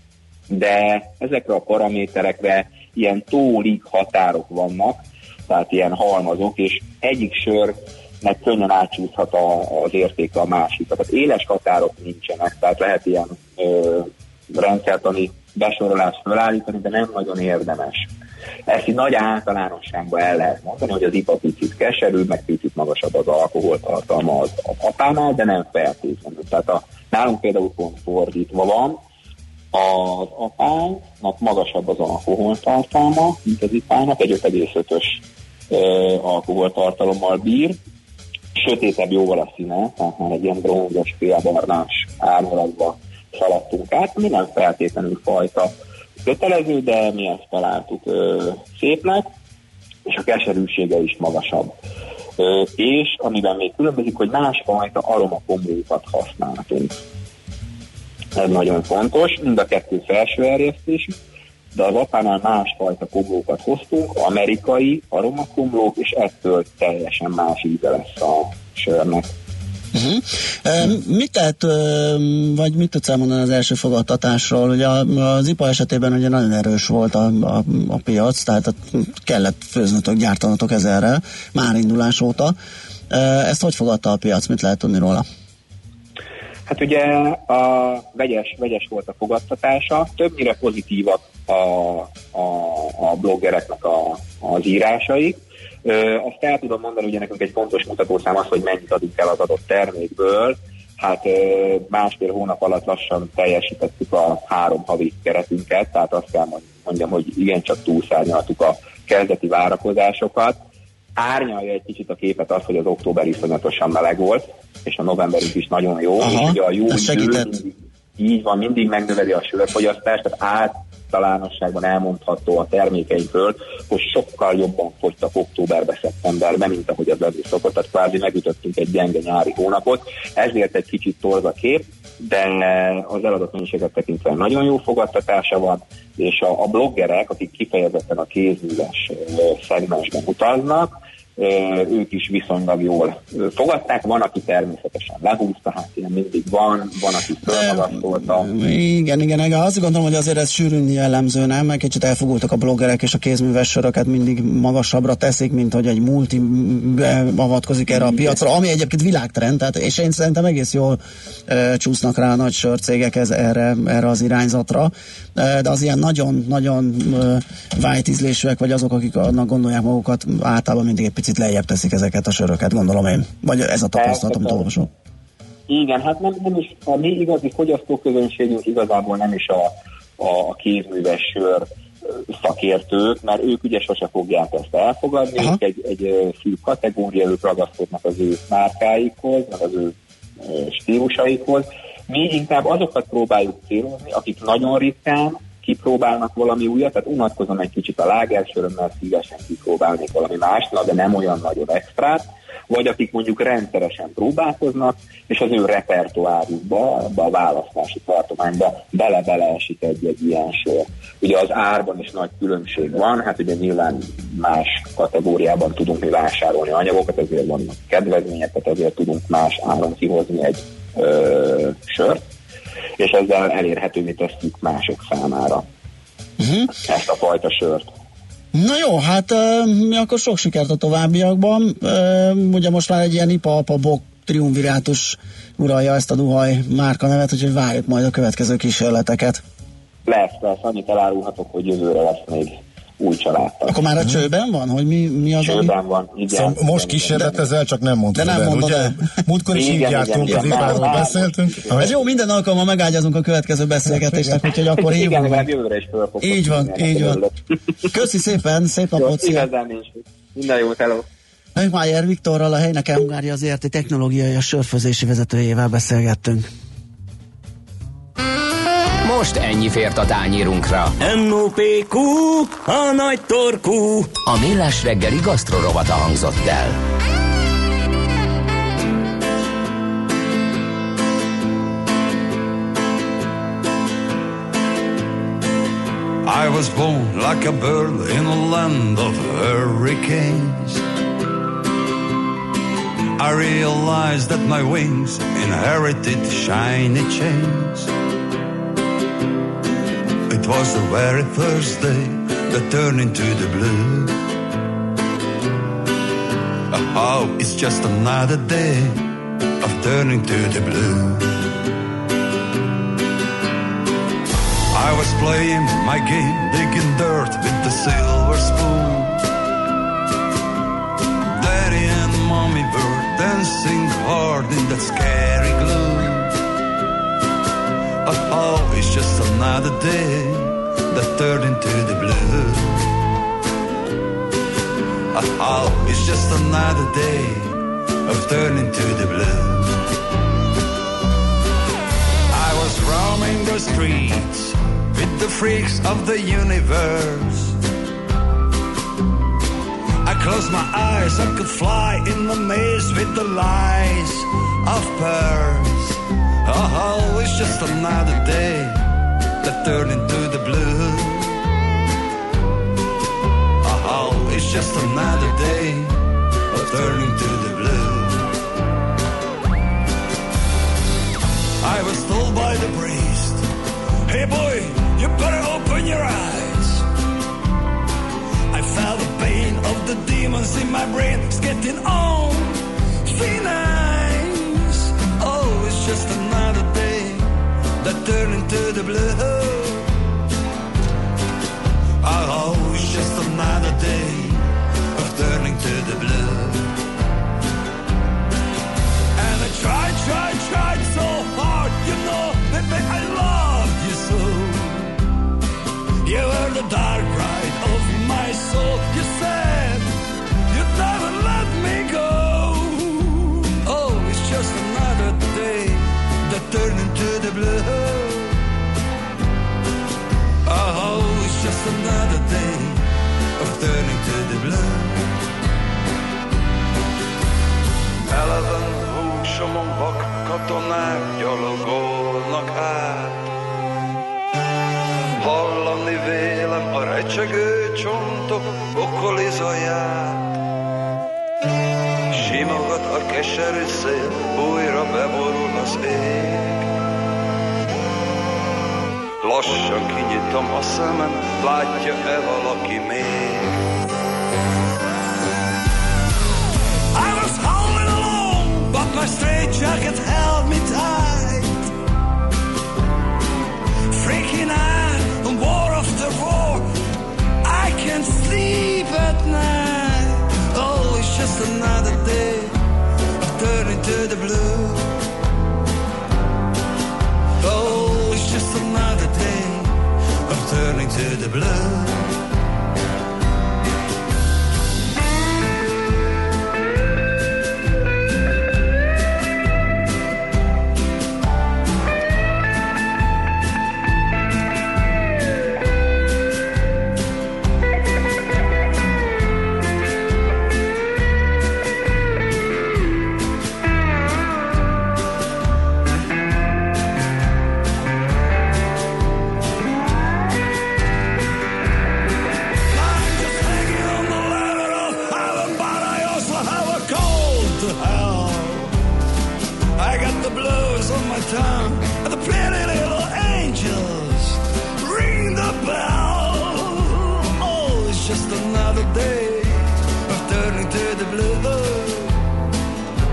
de ezekre a paraméterekre ilyen tólig határok vannak, tehát ilyen halmazok, és egyik sörnek könnyen átcsúszhat a, az értéke a másik. Tehát éles határok nincsenek, tehát lehet ilyen ö, rendszertani besorolást felállítani, de nem nagyon érdemes. Ezt így nagy általánosságban el lehet mondani, hogy az IPA picit keserű, meg picit magasabb az alkoholtartalma az apánál, de nem feltétlenül. Tehát a, nálunk például pont fordítva van, az apának magasabb az alkoholtartalma, mint az ipának, egy 5,5-ös alkoholtartalommal bír, sötétebb jóval a színe, tehát már egy ilyen bronzos, félbarnás árnyalatba szaladtunk át, mi nem feltétlenül fajta kötelező, de mi ezt találtuk ö, szépnek, és a keserűsége is magasabb. Ö, és amiben még különbözik, hogy másfajta aromakombókat használtunk. Ez nagyon fontos, mind a kettő felső erjesztésű, de az apánál másfajta kombókat hoztunk, amerikai aromakomlók, és ettől teljesen más íze lesz a sörnek. Uh-huh. Uh, mit tehet, vagy mit tudsz elmondani az első fogadtatásról? Ugye az IPA esetében ugye nagyon erős volt a, a, a piac, tehát kellett főznötök, gyártanatok ezerrel, már indulás óta. Uh, ezt hogy fogadta a piac? Mit lehet tudni róla? Hát ugye a vegyes, vegyes volt a fogadtatása, többnyire pozitívak a, a, a bloggereknek a, az írásai, azt el tudom mondani, hogy nekünk egy fontos mutatószám az, hogy mennyit adunk el az adott termékből. Hát másfél hónap alatt lassan teljesítettük a három havi keretünket, tehát azt kell mondjam, hogy igencsak túlszárnyaltuk a kezdeti várakozásokat. Árnyalja egy kicsit a képet az, hogy az október iszonyatosan meleg volt, és a novemberünk is nagyon jó, Aha, és ugye a jó idő, így van, mindig megnöveli a sörfogyasztást, tehát át, általánosságban elmondható a termékeinkről, hogy sokkal jobban fogytak októberbe, szeptemberben, mint ahogy az lenni szokott, tehát kvázi megütöttünk egy gyenge nyári hónapot, ezért egy kicsit torz a kép, de az eladott mennyiséget tekintve nagyon jó fogadtatása van, és a, a bloggerek, akik kifejezetten a kézműves szegmensben utaznak, ők is viszonylag jól fogadták. Van, aki természetesen lehúzta, hát ilyen mindig van, van, aki fölmagasztolta. Igen, igen, igen, azt gondolom, hogy azért ez sűrűn jellemző, nem? Meg kicsit elfogultak a bloggerek és a kézműves söröket mindig magasabbra teszik, mint hogy egy multi avatkozik erre a piacra, ami egyébként világtrend, tehát, és én szerintem egész jól e, csúsznak rá a nagy sörcégek ez, erre, erre az irányzatra, e, de az ilyen nagyon-nagyon e, vájtízlésűek, vagy azok, akik annak gondolják magukat, általában mindig egy picit lejjebb teszik ezeket a söröket, gondolom én. Vagy ez a tapasztalat, amit olvasom. Igen, hát nem, nem is, a mi igazi fogyasztóközönségünk igazából nem is a, a, a kézműves sör szakértők, mert ők ugye sose fogják ezt elfogadni, Aha. ők egy, egy szűk kategória, ők ragaszkodnak az ő márkáikhoz, meg az ő stílusaikhoz. Mi inkább azokat próbáljuk célozni, akik nagyon ritkán kipróbálnak valami újat, tehát unatkozom egy kicsit a lágersörömmel, szívesen kipróbálnék valami mást, de nem olyan nagyon extrát, vagy akik mondjuk rendszeresen próbálkoznak, és az ő repertoárjukba, a választási tartományba bele-bele esik egy-egy ilyen sor. Ugye az árban is nagy különbség van, hát ugye nyilván más kategóriában tudunk mi vásárolni anyagokat, ezért vannak kedvezmények, tehát ezért tudunk más áron kihozni egy ö, sört, és ezzel elérhetővé tesszük mások számára uh-huh. ezt a fajta sört. Na jó, hát mi akkor sok sikert a továbbiakban. Ugye most már egy ilyen IPA Alpa Bok triumvirátus uralja ezt a Duhaj márka nevet, úgyhogy várjuk majd a következő kísérleteket. Lesz, lesz, annyit elárulhatok, hogy jövőre lesz még új családtag. Akkor már a csőben van, hogy mi, mi az, ami... Csőben van, igen. Szóval igen, most igen, kísérletezel, csak nem mondtad De nem el, mondod ugye? el. Múltkor is Igen, így igen, jártunk, igen. az Iváról Már- beszéltünk. Ez jó, minden alkalommal megágyazunk a következő beszélgetésnek, úgyhogy akkor Igen, hívunk. legalább jövőre is Így van, így van. Köszi szépen, szép napot, szia! igazán nincs. Minden jót, hello. Hönkmájer Viktorral, a Helyneke Hungária ZRT technológiai a sörfőzési vezetőjével beszélgettünk. Most ennyi fért a tányírunkra. M.O.P.Q. A nagy torkú. A Millás reggeli gasztrorovata hangzott el. I was born like a bird in a land of hurricanes. I realized that my wings inherited shiny chains. It was the very first day that turned into the blue. Oh, it's just another day of turning to the blue. I was playing my game, digging dirt with the silver spoon. Daddy and mommy were dancing hard in that scary gloom. Oh, it's just another day that turned into the blue. Oh, it's just another day of turning to the blue. I was roaming the streets with the freaks of the universe. I closed my eyes, I could fly in the maze with the lies of pearls. Oh, oh, it's just another day that turned into the blue. Oh, oh it's just another day of turning to the blue. I was told by the priest, hey boy, you better open your eyes. I felt the pain of the demons in my brain. It's getting on. Oh, it's just another day that turned into the blue. Oh, it's just another day of turning to the blue. And I tried, tried, tried so hard, you know, baby, I loved you so. You were the dark ride of my soul. You blue. Oh, it's just another day of turning to the blue. Eleven húsomon vak katonák gyalogolnak át. Hallani vélem a recsegő csontok pokoli zaját. Simogat a keserű szél, újra beborul az ég. Lassan kinyitom a szemem, látja-e valaki még? I was howling alone, but my straitjacket held me tight. Freaking out and war after war, I can't sleep at night. Oh, it's just another day turning to the blue. Oh, it's just another turning to the blue.